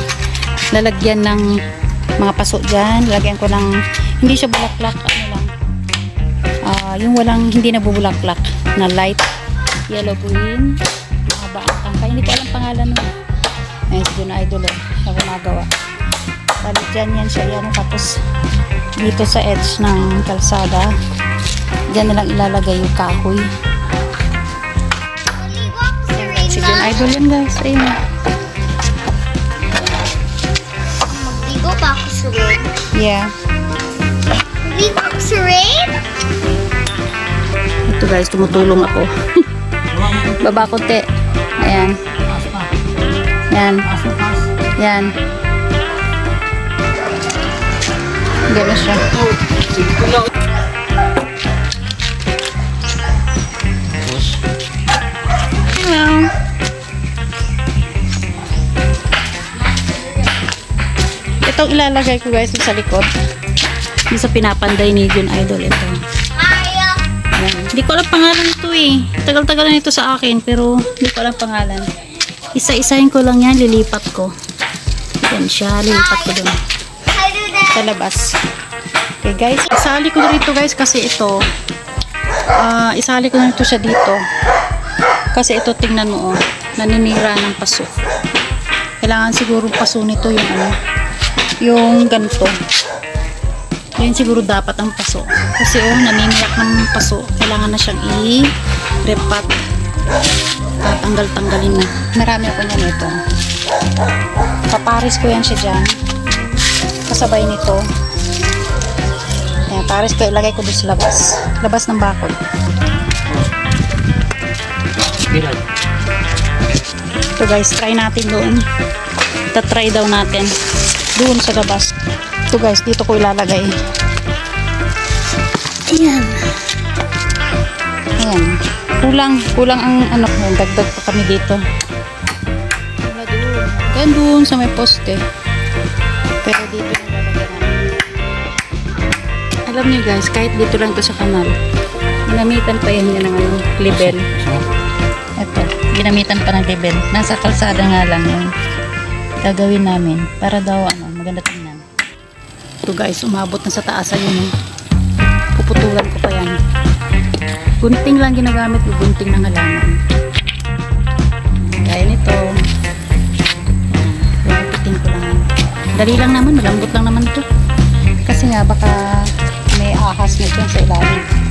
lalagyan ng mga paso dyan. Lalagyan ko ng, hindi siya bulaklak, ano lang. Ah, yung walang, hindi na bubulaklak na light yellow green. Mahaba ang tangkay. Hindi ko alam pangalan nun. Ayan, si Jun Idol eh. Siya gumagawa. Bali dyan yan siya. Yan, tapos dito sa edge ng kalsada. Dyan na lang ilalagay yung kahoy. Si Jun Idol yan guys. Ayun. Magligo rain. Yeah. Ako sa rain? Ito guys, tumutulong ako. Baba konti. Ayan. Yan. Yan. Ganun siya. Itong ilalagay ko guys sa likod. Yung sa pinapanday ni Jun Idol ito. Hindi ko alam pangalan ito eh. Tagal-tagal na ito sa akin pero hindi ko alam pangalan. Isa-isahin ko lang yan, lilipat ko. Yan siya, lilipat ko dun sa labas. Okay guys, isali ko na rito guys kasi ito ah isali ko na rito siya dito. Kasi ito tingnan mo oh, naninira ng paso. Kailangan siguro paso nito yung ano, yung ganito. Yun siguro dapat ang paso. Kasi oh, naniniyak ng paso. Kailangan na siyang i-repat. Tatanggal-tanggalin na. Marami ako niyan ito. Paparis ko yan siya dyan. Kasabay nito. Ayan, pares ko ilagay ko doon sa labas. Labas ng bakod. Ito guys, try natin doon. Ita-try daw natin. Doon sa labas. Ito guys, dito ko ilalagay. Ayan. Ayan. Kulang, kulang ang ano, ayan, dagdag pa kami dito. Wala doon. Hanggang doon sa may poste. Pero dito yung lalagyan namin. Alam niyo guys, kahit dito lang to sa kanal, ginamitan pa yan niya ng ano, libel. Ito, ginamitan pa ng libel. Nasa kalsada nga lang yung gagawin namin para daw ano, maganda tingnan. Ito guys, umabot na sa taas ayun. oh. Puputulan ko pa yan. Gunting lang ginagamit ko, gunting ng halaman. Gaya nito. Gugupitin ko lang. Dali lang naman, malambot lang naman to. Kasi nga baka may ahas na dyan sa ilalim.